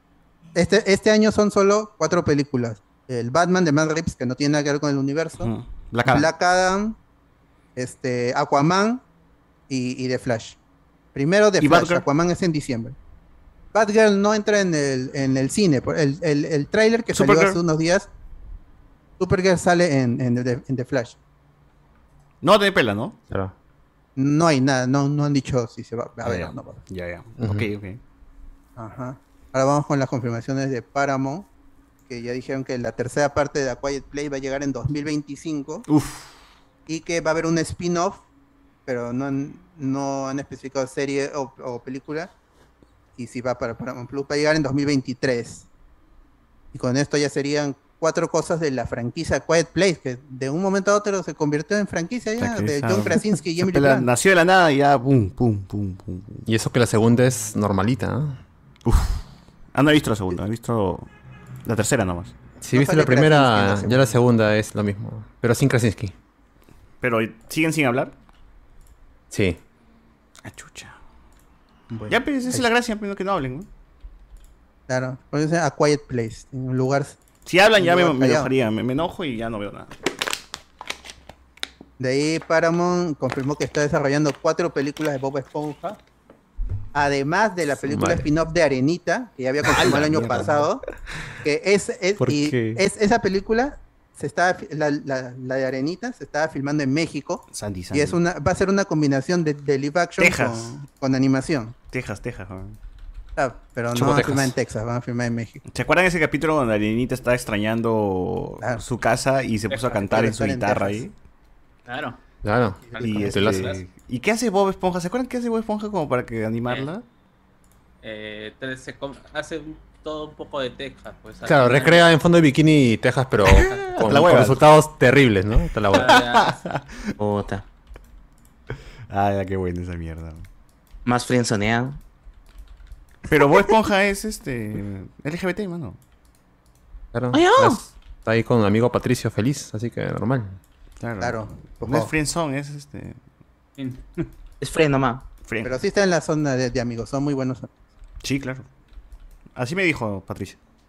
Este, este año son solo cuatro películas. El Batman de Matt Reeves, que no tiene nada que ver con el universo. Ujú. La cara. Black Adam, este, Aquaman y, y The Flash. Primero The ¿Y Flash, Batgirl? Aquaman es en diciembre. Batgirl no entra en el, en el cine. por- El, el, el tráiler que salió Supergirl. hace unos días, Supergirl sale en, en, The, en The Flash. No te pela, ¿no? Claro. No hay nada, no, no han dicho si se va a Ah, ver ya. o no va a ver. Ya, ya. Ujú. Ok, ok. Ajá. Ahora vamos con las confirmaciones de Paramount, que ya dijeron que la tercera parte de A Quiet Play va a llegar en 2025 Uf. y que va a haber un spin-off, pero no han, no han especificado serie o, o película. Y si va para Paramount Plus, va a llegar en 2023. Y con esto ya serían cuatro cosas de la franquicia Quiet Place, que de un momento a otro se convirtió en franquicia ya, de Franquicia. John Krasinski y Se Emily pela- Blunt. nació de la nada y ya, pum, pum, pum, pum. pum. Y eso que la segunda es normalita. ¿ah? Ah, no he visto la segunda, he visto la tercera nomás. Si No viste sale la primera, Krasinski en la ya la segunda es lo mismo. Pero sin Krasinski. Pero siguen sin hablar. Sí. Ah, chucha. Bueno, Ya, pues, esa es la gracia, pero que no hablen. ¿no? Claro, por eso A Quiet Place, en un lugar Si hablan, ya me, me Pues, Callado. enojaría, me, me enojo y ya no veo nada. De ahí Paramount confirmó que está desarrollando cuatro películas de Bob Esponja. Además de la película madre. Ah, spin-off de Arenita, que ya había confirmado el año mierda. pasado. Que es, es- ¿Por y qué? es- esa película, se estaba, fi- la, la- la de Arenita, se estaba filmando en México. Sandy, Y Sandy. es una, va a ser una combinación de, de live action Texas. con, con animación. Texas, Texas. weón. Ah, pero no Chupo, van a Texas. filmar en Texas, van a filmar en México. ¿Se acuerdan ese capítulo donde Arenita está extrañando Claro. su casa y se puso a cantar en su Texas, en guitarra Texas. ahí? Claro. Claro. Y, Te este, enlazas. ¿Y qué hace Bob Esponja? ¿Se acuerdan qué hace Bob Esponja como para que animarla? Eh, te- se com- hace un- todo un poco de Texas, pues. Claro, hace- recrea en fondo de bikini Texas, pero con, la con hueva. resultados terribles, ¿no? Hasta la hueva. Ah, ya. Puta. Eh. Ah, ya, qué buena esa mierda. Más frienzoneado. Pero Bob Esponja es este LGBT, mano. Claro. Ay, oh. Estás- Está ahí con un amigo Patricio feliz, así que normal. Claro. Claro, por No es favor. friendzone, es este Es freno, ma. friend. Pero sí está en la zona de, de amigos, son muy buenos Sí, claro. Así me dijo Patricia.